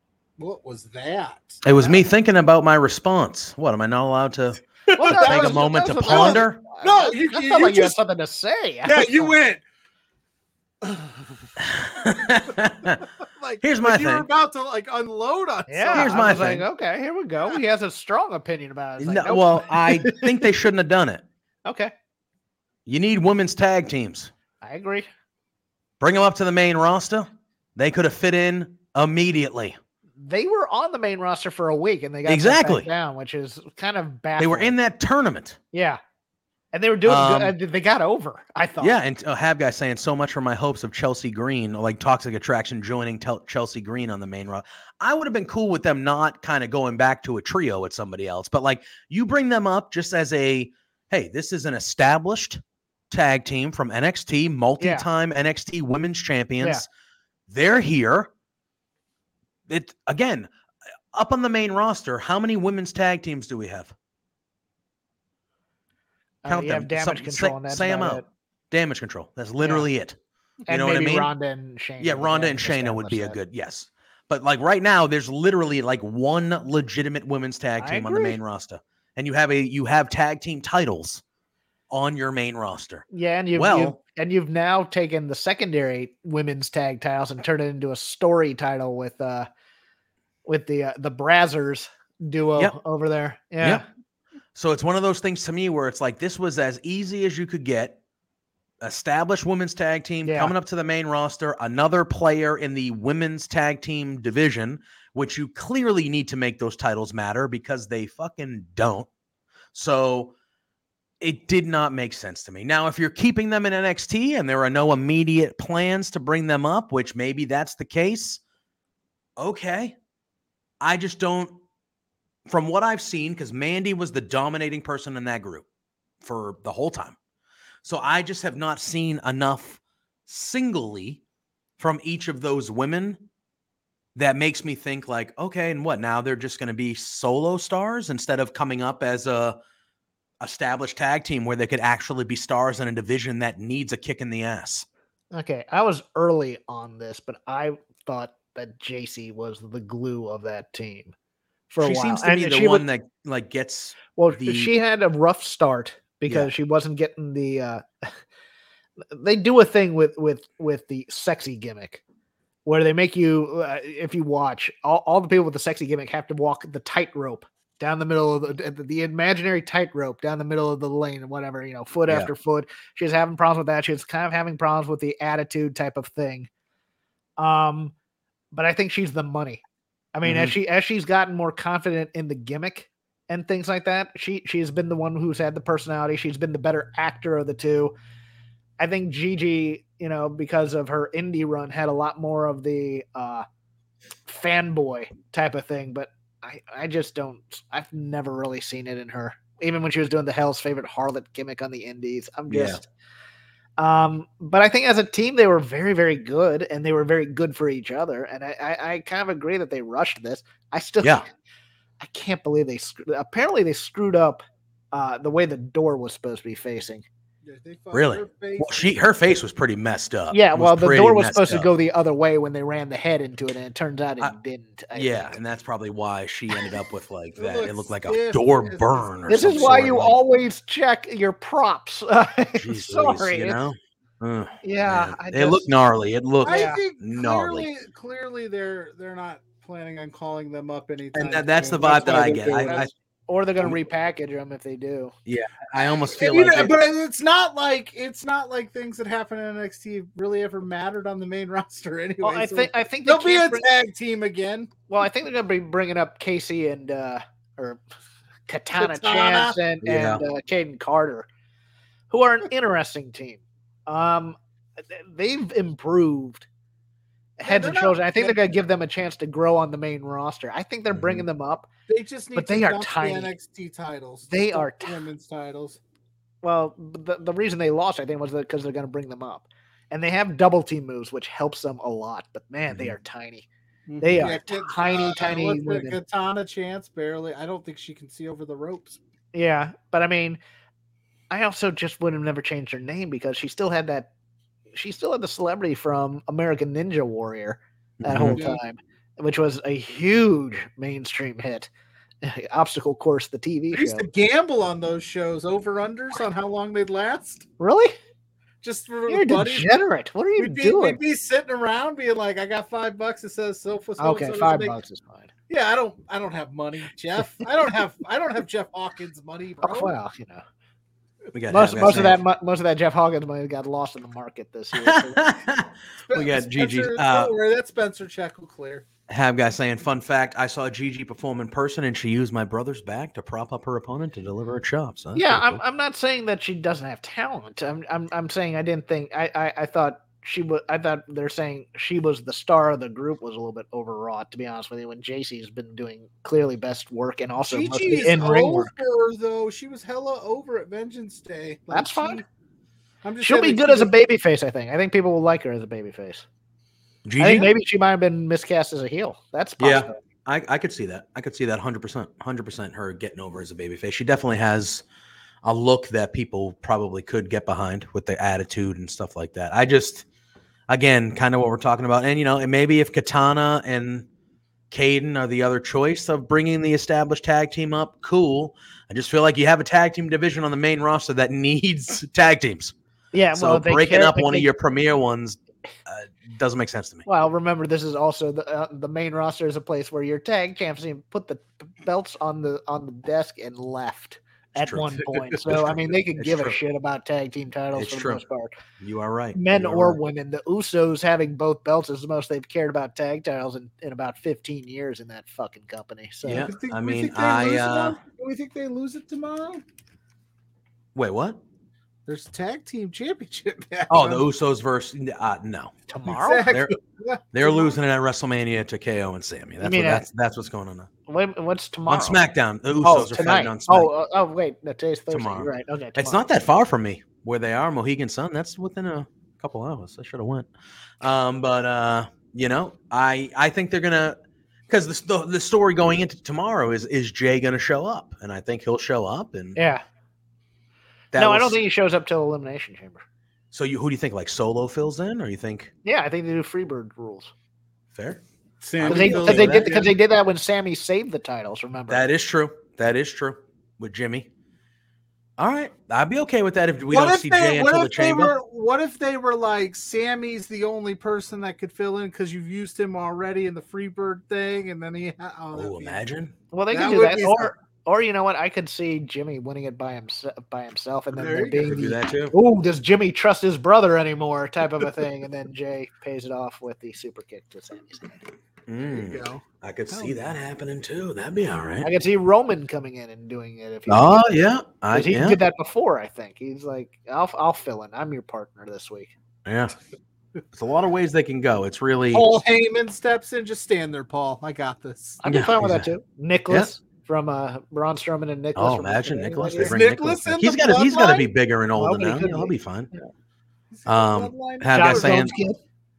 What was that? It was me thinking about my response. What am I not allowed to Well, that take a moment to was- that was- ponder? No, that- you- that you- you like you had just- something to say. Yeah, you went like Here's my you were about to like unload on. Yeah, something. Here's my was like, thing. okay, here we go. He has a strong opinion about it. Like, No, nope. well, I think they shouldn't have done it. okay, You need women's tag teams. I agree. Bring them up to the main roster. They could have fit in immediately. They were on the main roster for a week and they got Exactly. down, which is kind of bad. They were in that tournament. Yeah, and they were doing Um, good. They got over. I thought. Yeah, and uh, Have guy saying so much for my hopes of Chelsea Green, like Toxic Attraction joining Tel- Chelsea Green on the main row. I would have been cool with them not kind of going back to a trio with somebody else, but like you bring them up just as a hey, this is an established tag team from NXT, multi-time NXT Women's Champions. They're here. It again up on the main roster. How many women's tag teams do we have? Count them. damage Some- control. say- say 'em about out. it. Damage control. That's literally it. You And know what I mean? Ronda and Shayna. Yeah, Ronda and Shayna would be a good yes. But like right now, there's literally like one legitimate women's tag team on the main roster, and you have a you have tag team titles on your main roster. Yeah, and you've, Well- you've and you've now taken the secondary women's tag titles and turned it into a story title with uh with the uh, the Brazzers duo Yep. over there. Yeah. Yep. So it's one of those things to me where it's like this was as easy as you could get. Established women's tag team Yeah. coming up to the main roster, another player in the women's tag team division, which you clearly need to make those titles matter because they fucking don't. So it did not make sense to me. Now, if you're keeping them in NXT and there are no immediate plans to bring them up, which maybe that's the case, okay. I just don't, from what I've seen, because Mandy was the dominating person in that group for the whole time. So I just have not seen enough singly from each of those women that makes me think like, okay, and what now? They're just going to be solo stars instead of coming up as a established tag team where they could actually be stars in a division that needs a kick in the ass. Okay, I was early on this, but I thought that Jacy was the glue of that team for a She seems to And be the one would- that like gets Well, the- she had a rough start because she wasn't getting the. uh They do a thing with with with the sexy gimmick, where they make you, uh, if you watch, all, all the people with the sexy gimmick have to walk the tightrope down the middle of the, the the imaginary tightrope down the middle of the lane and whatever you know, foot Yeah. after foot. she's having problems with that. she's kind of having problems with the attitude type of thing. Um, but I think she's the money. I mean, as she as she's gotten more confident in the gimmick and things like that, she she's been the one who's had the personality. She's been the better actor of the two. I think Gigi, you know, because of her indie run, had a lot more of the uh fanboy type of thing, but I I just don't I've never really seen it in her. Even when she was doing the Hell's favorite harlot gimmick on the indies. I'm Yeah. Um, but I think as a team they were very, very good and they were very good for each other. And I, I, I kind of agree that they rushed this. I still Yeah. I can't believe they screwed apparently they screwed up uh the way the door was supposed to be facing. Yeah, they Really? her face well, she her face was pretty messed up. yeah, It well the door was messed supposed to go the other way when they ran the head into it, and it turns out it I- didn't. I Yeah, think. and that's probably why she ended up with like that. It looks looked like a door as- burn. Or This some is why sort, you like, always check your props. Jeez Sorry. Louise, you know. Ugh, yeah, man. I it looked gnarly. It looked I think gnarly. clearly, clearly they're they're not planning on calling them up anytime. and that, that's the soon. vibe that I get. I, I, it. Or they're gonna repackage them if they do. Yeah, I almost feel you like know, it- but it's not like it's not like things that happen in NXT really ever mattered on the main roster anyway. Well, I so think I think they they'll be a bring- tag team again. well, I think they're gonna be bringing up Casey and uh or Katana, Katana. Chance and Yeah. and uh, Kayden Carter, who are an interesting team. Um, they've improved heads they're and not shoulders. I think they're gonna give them a chance to grow on the main roster. I think they're Mhm. bringing them up. They just need But to they are dump the. NXT titles. They Dump are the ti- women's titles. Well, the, the reason they lost, I think, was because they're going to bring them up, and they have double team moves, which helps them a lot. But man, they Mhm. are tiny. They are kid- tiny, tiny what's the women. Katana chance barely. I don't think she can see over the ropes. Yeah, but I mean, I also just would have never changed her name because she still had that. She still had the celebrity from American Ninja Warrior that Mhm. whole Yeah. Time, which was a huge mainstream hit. Obstacle Course, the TV I used show. to gamble on those shows, over unders on how long they'd last. Really? Just for You're buddies. degenerate. What are you We'd be, doing? we'd be sitting around being like, I got five bucks. It says sofa. so Okay, five bucks is fine. Yeah, I don't. I don't have money, Jeff. I don't have. I don't have Jeff Hawkins money, bro. Oh, well, you know, We got most most of that most of that Jeff Hawkins money got lost in the market this year. so- we got Spencer- Gigi. Don't Uh, worry, that Spencer check will clear. Have guy saying, fun fact, I saw Gigi perform in person and she used my brother's back to prop up her opponent to deliver a chop. So that's yeah, I'm, cool. I'm not saying that she doesn't have talent. I'm I'm I'm saying I didn't think I I, I thought she was I thought they're saying she was the star of the group was a little bit overwrought to be honest with you when Jacy's been doing clearly best work and also Gigi in ring work. though. She was hella over at Vengeance Day. Like, That's she- fine. I'm just She'll be like, good as a she baby face, I think. I think people will like her as a baby face. Gigi? I think maybe she might have been miscast as a heel. That's Yeah. I, I could see that. I could see that 100%. 100% her getting over as a babyface. She definitely has a look that people probably could get behind with the attitude and stuff like that. I just, again, kind of what we're talking about. And, you know, and maybe if Katana and Kayden are the other choice of bringing the established tag team up, cool. I just feel like you have a tag team division on the main roster that needs tag teams. Yeah, So well, breaking care- up one they- of your premier ones uh, doesn't make sense to me. Well, remember this is also the uh, the main roster is a place where your tag champs even put the belts on the on the desk and left It's at true. one point. So I mean, they could It's give true. a shit about tag team titles It's for the true. most part. You are right. Men are or right. women, the Usos having both belts is the most they've cared about tag titles in, in about 15 years in that fucking company. So Yeah. Think, I mean, I, uh, on- we think they lose it tomorrow. Wait, what? There's a tag team championship. match Oh, the Usos versus uh, no. tomorrow, Exactly. They're they're losing it at WrestleMania to KO and Sami. That's what, that's that's what's going on now. Wait, what's tomorrow? on SmackDown. The Usos Oh, are tonight. fighting on SmackDown. Oh, uh, oh, wait, no, today's Thursday. Tomorrow. You're right. Okay, it's not that far from me where they are, Mohegan Sun. That's within a couple hours. I should have went. Um, but uh, you know, I I think they're gonna because the, the the story going into tomorrow is is Jay gonna show up, and I think he'll show up. And Yeah. That no, I don't think he shows up till Elimination Chamber. So you who do you think like Solo fills in, or you think Yeah, I think they do Freebird rules. fair? Sami Because they, cause they that, did because yeah. they did that when Sami saved the titles. Remember? That is true. That is true with Jimmy. All right, I'd be okay with that if we what don't if see they, Jay what until the if they chamber. were what if they were like Sami's the only person that could fill in because you've used him already in the Freebird thing, and then he ha- oh, that'd Oh, be- imagine. well, they that can do that, or or you know what? I could see Jimmy winning it by himself by himself, and then There there being Could do the that too. oh, does Jimmy trust his brother anymore? Type of a thing, and then Jay pays it off with the super kick to Sami's head. There Mm, you go. I could Hell see that happening too. That'd be all right. I could see Roman coming in and doing it if he. Oh yeah, I 'cause he yeah, did that before. I think he's like, I'll I'll fill in. I'm your partner this week. yeah. There's a lot of ways they can go. It's really Paul Heyman steps in. Just stand there, Paul. I got this. I'm Yeah, fine with exactly. that too. Nicholas from uh Braun Strowman and Nicholas. oh imagine Nicholas. They bring Nicholas Nicholas. in. He's got to he's got to be bigger and older now. Yeah, he'll be. be fine. He's Um, have guys saying-.